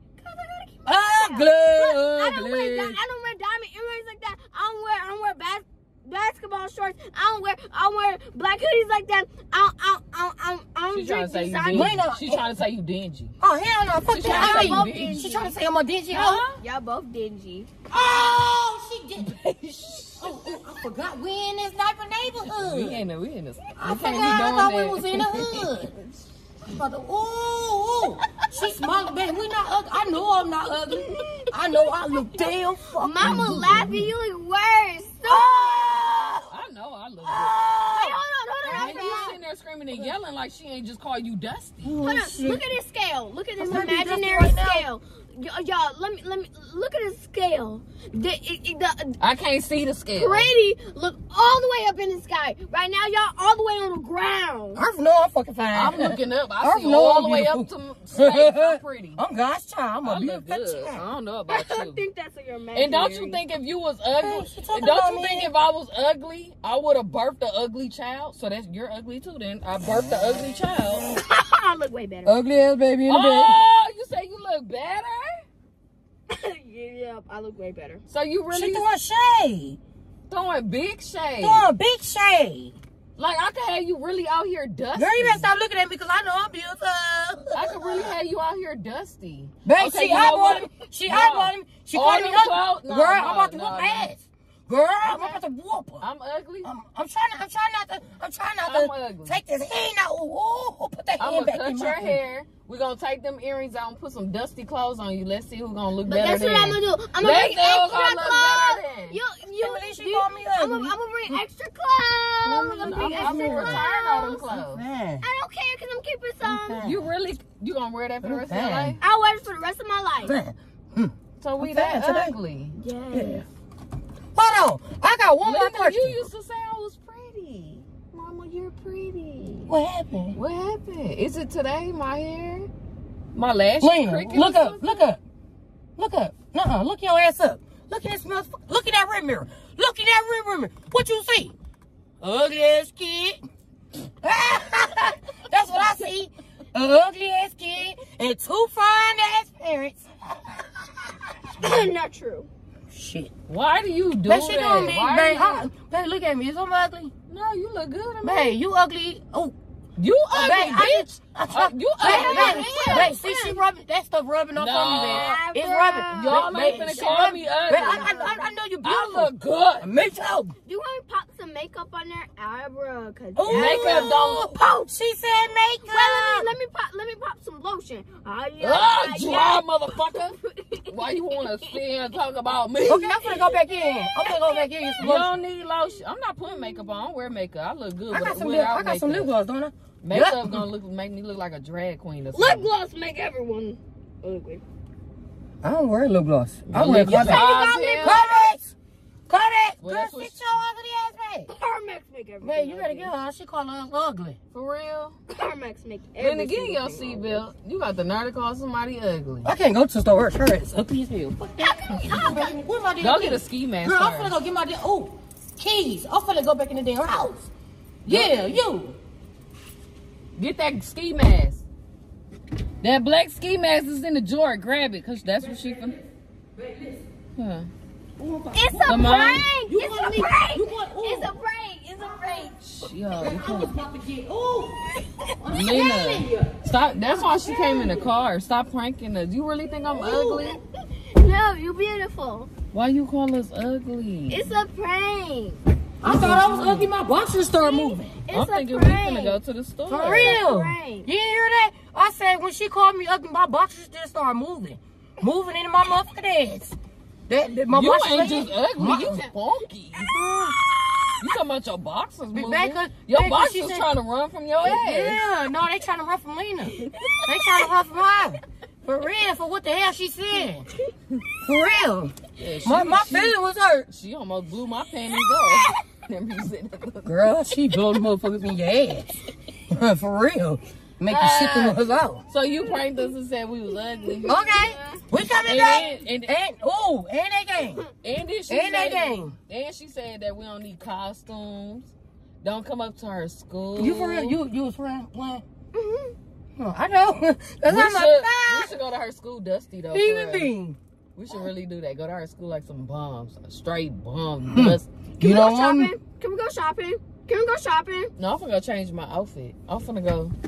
Cause I gotta keep my. Ugly, Look, I don't wear. I don't wear diamond earrings like that. I don't wear. I don't wear bas- basketball shorts shorts. I don't wear I don't wear black hoodies like that. I don't I don't I don't, I don't, I don't trying drink to say you designer. dingy. Lena- She trying to say you dingy. Oh hell no! Fuck She that. trying to say I you ain't- dingy. She trying to say I'm a dingy hoe. Huh? Y'all both dingy. Oh, she did. oh, oh, I forgot we in this sniper We neighborhood. ain't we in this. I forgot. I doing thought we was in the hood. But, ooh, ooh, she smiling, baby. We not ugly. I know I'm not ugly. I know I look damn fucking Mama laughing, you look worse. Oh! I know I look good. Hey, hold on, hold on, And hold you on. sitting there screaming and yelling like she ain't just called you dusty. Hold on. Oh, shit. Look at this scale. Look at this I'm gonna be dusty imaginary right scale. Y'all, let me let me look at this scale. The, it, it- the I can't see the scale. pretty look all the way up in the sky. Right now, y'all all the way on the ground. I know I'm fucking fine. I'm looking up. I I see know all I'm the way up to space. I'm pretty. Oh, I'm God's child. I'm I a look beautiful good. I don't know about I you. think that's what you're imagining. And don't you think if you was ugly, she talking don't you me. think if I was ugly, I would have birthed an ugly child? So that's you're ugly too. Then I birthed the ugly child. I look way better. Ugly ass baby in the bed. Oh, you say you look better? yeah, yeah, I look way better. So you really She really throwing shade. throwing big shade? Throwing big shade. Like I could have you really out here dusty. Girl, you better stop looking at me because I know I'm beautiful. I could really have you out here dusty. Babe, Okay, she you eyeballing me. She No. eyeballing me. She calling me them ugly. no, Girl, no, I'm about to no, whoop no. ass. Girl, I'm about to whoop her. I'm ugly. I'm, I'm trying I'm trying not to, I'm trying not I'm to ugly. take this hand out. Ooh, ooh, put that I'm hand back in cut my your hand. hair. We're gonna take them earrings out and put some dusty clothes on you. Let's see who's gonna look But better guess what. I'm gonna do? I'm gonna Let's bring extra gonna clothes. You, you, Emily, she you- called me I'm ugly. gonna, I'm gonna bring extra clothes. I'm gonna I'm, bring I'm extra gonna return all them clothes. Man. I don't care because I'm keeping some. Okay. You really, you gonna wear that for the rest of your life? I'll wear it for the rest of my life. So we I'm that fine today. ugly. Yeah. Hold on. I got one more question. you used to say I was pretty. Mama, you're pretty. What happened? What happened? Is it today? My hair? My lashes? Crooked look up, look up, look up. Nuh-uh, look your ass up. Look at this motherfucker. Look at that rear mirror. Look at that rear mirror. What you see? Ugly ass kid. That's what I see. Ugly ass kid and two fine ass parents. Not true. Shit. Why do you do That shit that? on me, Why babe. you- I- Babe, look at me. Is I'm ugly? No, you look good. I mean, Babe, you ugly. Oh, you ugly, babe, I- bitch. I, Uh, you babe, ugly. babe, Yeah. babe, see, she rubbing, that stuff rubbing off No. on me, babe. It's rubbing. Y'all Babe, ain't babe, finna call rubbing- me Babe, ugly. I, I, I know you beautiful. I beautiful. look good. Me too. Do you want me to pop some makeup on your eyebrow? Cause Ooh. Makeup don't- Oh, she said makeup. Well, let me, let me pop. Let me pop some lotion. Oh, yeah, Ah, yeah, dry motherfucker. Why you wanna sit here and talk about me? Okay, I'm gonna go back in. I'm gonna go back in. You don't need lotion. I'm not putting makeup on. I don't wear makeup. I look good I got with, some lip. without I got some lip gloss, don't I? Makeup gonna look make me look like a drag queen or something. Lip something. gloss make everyone ugly. I don't wear lip gloss. I Your wear lip Carmex. dry got as lip hell. Carmex. Carmex. Well, Girl, that's what sit she- your ugly ass back. Carmex make everything. Man, you better get her. She call her ugly. For real? Carmex make Then everything. again, your ugly. seatbelt. You got the nerve to call somebody ugly. I can't go to the store. Her ass ugly as hell. Fuck that. Where my damn Go get a ski mask Girl, I'm finna go get my damn. Oh, keys. I'm finna go back in the damn house. Yeah, you. Get that ski mask. That black ski mask is in the drawer. Grab it, cause that's what she finna. Huh. It's a Come on. prank. You it's a prank. you gonna- ooh. it's a prank. It's a prank. Yo, I was about to get. Ooh. I'm Lena, you. stop. That's why she came in the car. Stop pranking us. You really think I'm ugly? No, you're beautiful. Why you call us ugly? It's a prank. I thought I was ugly. My boxers started moving. It's I'm a thinking we prank. finna go to the store. For real. Right. You didn't hear that? I said when she called me ugly, my boxers just started moving. Moving into my motherfucking ass. That, that my You boxers ain't just ugly. My- You funky. You talking about your boxers back Your up, boxers said- trying to run from your ass. Yeah, no, they trying to run from Lena. they trying to run from her. For real, for what the hell she said. For real. Yeah, she, My, my she, feeling was hurt. she almost blew my panties off. Them you sitting there. Girl, she blowed the motherfuckers in your ass. for real. Make the shit Ah. that was out. So you pranked us and said we was ugly. Okay. We coming And back. then, and, And, ooh, and that game. and then she And that said, game. and she said that we don't need costumes. Don't come up to her school. You for real? You you was for real? When? Mhm. Oh, I know. We That's should, how we should go to her school dusty though. for even real. be. We should really do that. Go to her school like some bums, straight bums, Hmm. dust. You go don't want shopping? Can we go shopping? Can we go shopping? No, I'm finna go change my outfit. I'm finna go.